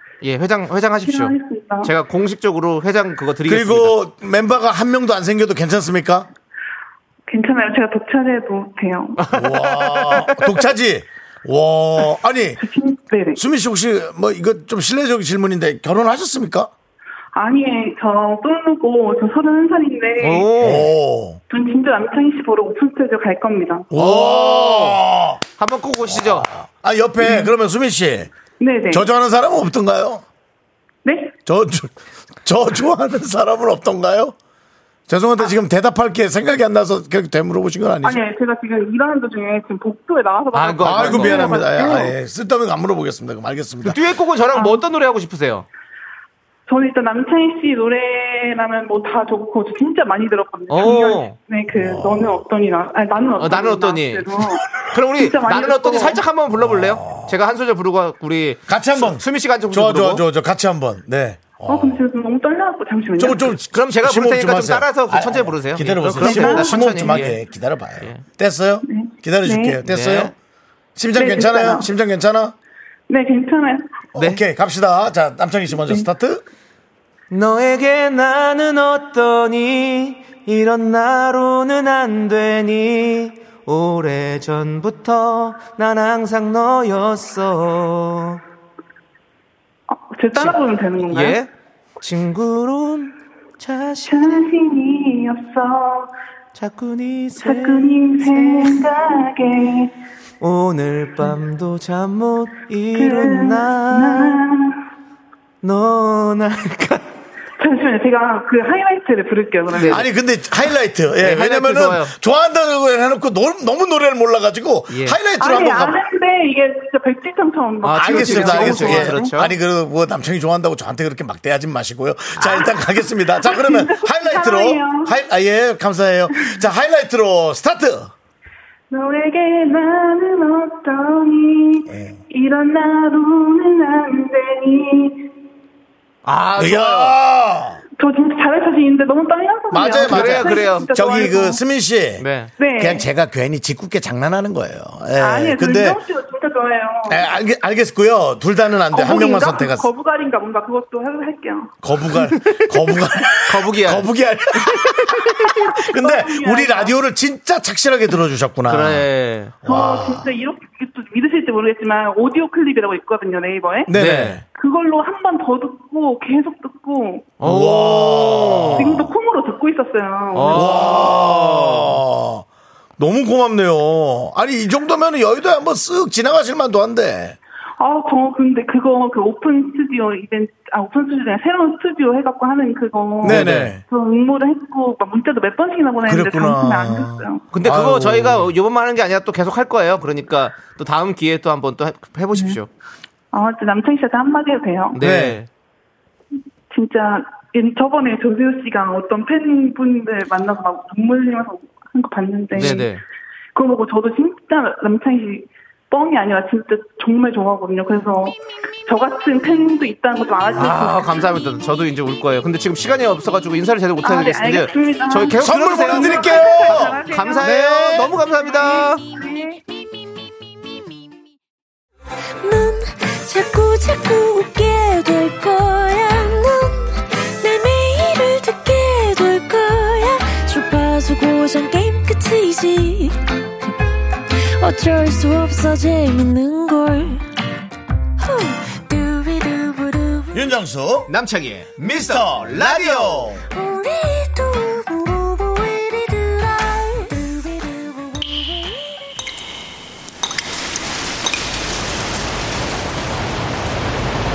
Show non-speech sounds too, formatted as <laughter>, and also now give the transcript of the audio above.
예 회장 회장 하십시오 필요하겠습니다. 제가 공식적으로 회장 그거 드리겠습니다 그리고 멤버가 한 명도 안 생겨도 괜찮습니까? 괜찮아요. 제가 독차지해도 돼요. 와 독차지. 와 아니 진- 네네. 수민 씨 혹시 뭐 이거 좀 실례적인 질문인데 결혼하셨습니까? 아니 저 솔로고 저 서른 네. 살인데 오. 전 진짜 남창희 씨 보러 오픈 스튜디오 갈 겁니다. 와. 한번 꼭 오시죠 아 음. 옆에 그러면 수민 씨 네네. 저주하는 사람은 없던가요? 네? 저, 저, 저 좋아하는 사람은 없던가요? 죄송한데 지금 대답할 게 생각이 안 나서 그렇게 되물어보신 건 아니죠? 아니 제가 지금 일하는 도중에 지금 복도에 나와서 아이고, 말하고 아이고 있어요. 미안합니다. 그래가지고 아, 예. 쓸데없는 거 안 물어보겠습니다. 그럼 알겠습니다. 듀엣곡은 저랑 뭐 어떤 노래 하고 싶으세요? 저는 일단 남창희 씨 노래라면 뭐 다 좋고 저 진짜 많이 들었거든요. 오. 작년에 그 너는 어떠니 나 아니 나는 어떠니 나는 어떠니. 나왔대도. 그럼 우리 진짜 많이 나는 어떤지 듣고. 살짝 한번 불러볼래요? 제가 한 소절 부르고 우리 같이 한번. 수민 씨가 한 소절 저, 부르고 저, 저, 저 같이 한번. 네. 어 근데 제가 지금 너무 떨려갖고 잠시만요. 조금 좀 그럼 제가 부를 심호흡 테니까 좀 하세요. 아, 따라서 그 천천히 부르세요. 예, 기다려보세요. 그럼 심호흡, 그럼 심호흡 천천히, 좀 하게 예. 기다려봐요. 됐어요? 기다려줄게요. 네. 됐어요? 네. 심장 네, 괜찮아요? 됐어요. 심장 괜찮아? 네 괜찮아요. 네. 오케이 갑시다. 자 남창희 씨 먼저 스타트. 너에게 나는 어떠니 이런 나로는 안 되니 오래 전부터 난 항상 너였어 어, 제 따라 부르면 되는 건가요? 예? 친구론 자신 자신이 없어 자꾸 네 생- 자꾸 네 생각에 오늘 밤도 잠 못 나 일어나 넌 알까 잠시만요. 제가 그 하이라이트를 부를게요. 그러면. 네. 아니 근데 하이라이트. 예. 네, 하이라이트 왜냐면은 좋아요. 좋아한다고 해놓고 노- 너무 노래를 몰라가지고 예. 하이라이트로 아니 한번 가. 아는데 이게 진짜 백지창처럼 막 아, 지금 알겠습니다, 너무 알겠습니다. 좋아요. 예. 그렇죠. 아니 그 뭐 남청이 좋아한다고 저한테 그렇게 막 대하진 마시고요. 아. 자 일단 가겠습니다. 자 <laughs> 그러면 하이라이트로 감사해요. 하이 아예 감사해요. 자 하이라이트로 스타트. 너에게 나는 어떠니 예. 이런 나로는 안 되니 아, 좋아요. 이야 저 진짜 잘할 자신인데 너무 떨려서 맞아요, 그래요, 맞아요. 그래요. 저기 그 스민 씨. 네. 네. 그냥 제가 괜히 짓궂게 장난하는 거예요. 예. 아니에요. 근데 근데 정 씨가 진짜 좋아해요. 예, 알겠, 알겠고요. 둘 다는 안 돼. 네, 한 명만 선택하세요. 거부가린가 뭔가 그것도 해- 할게요. 거부가 <laughs> 거부가 거북이야. 거북이 아니야. 근데 거북이야. 우리 라디오를 진짜 착실하게 들어주셨구나. 그래. 저 어, 진짜 이렇게 또 믿으실지 모르겠지만 오디오 클립이라고 있거든요 네이버에. 네. 네. 그걸로 한 번 더 듣고 계속 듣고 와. 지금도 콩으로 듣고 있었어요. 와. 아. 너무 고맙네요. 아니 이 정도면 여의도에 한번 쓱 지나가실 만도 한데. 아, 저 근데 그거 그 오픈 스튜디오 이벤트 아 오픈 스튜디오 아니라 새로운 스튜디오 해갖고 하는 그거 네네. 그 응모를 했고 막 문자도 몇 번씩이나 보냈는데 그랬구나. 당첨이 안 됐어요. 근데 그거 아유. 저희가 요번만 하는 게 아니라 또 계속 할 거예요. 그러니까 또 다음 기회에 또 한번 또 해- 해보십시오. 아, 진짜 남창희 씨한테 한마디 해도 돼요? 네. 진짜 인- 저번에 조세호 씨가 어떤 팬분들 만나서 막 눈물 흘리면서 한 거 봤는데 네, 네. 그거 보고 저도 진짜 남창희 씨 뻥이 아니라 진짜 정말 좋아하거든요. 그래서 저 같은 팬도 있다는 것좀 알아주셨으면 아, 감사합니다. 저도 이제 올 거예요. 근데 지금 시간이 없어가지고 인사를 제대로 못 아, 네, 해드리겠는데 알겠습니다. 저희 계속 선물 들어주세요. 보내드릴게요. 좋겠어요. 감사해요. 네. 너무 감사합니다. 넌 자꾸 자꾸 웃게 될 거야. 넌내 매일을 듣게 될 거야. 주파수 고정 게임 끝이지. 어쩔 수 없어 재밌는 걸. 후. 두비두부두. 윤정수 남창희의 미스터 라디오. 우리 두부부부 우리 두라. 두비두부부.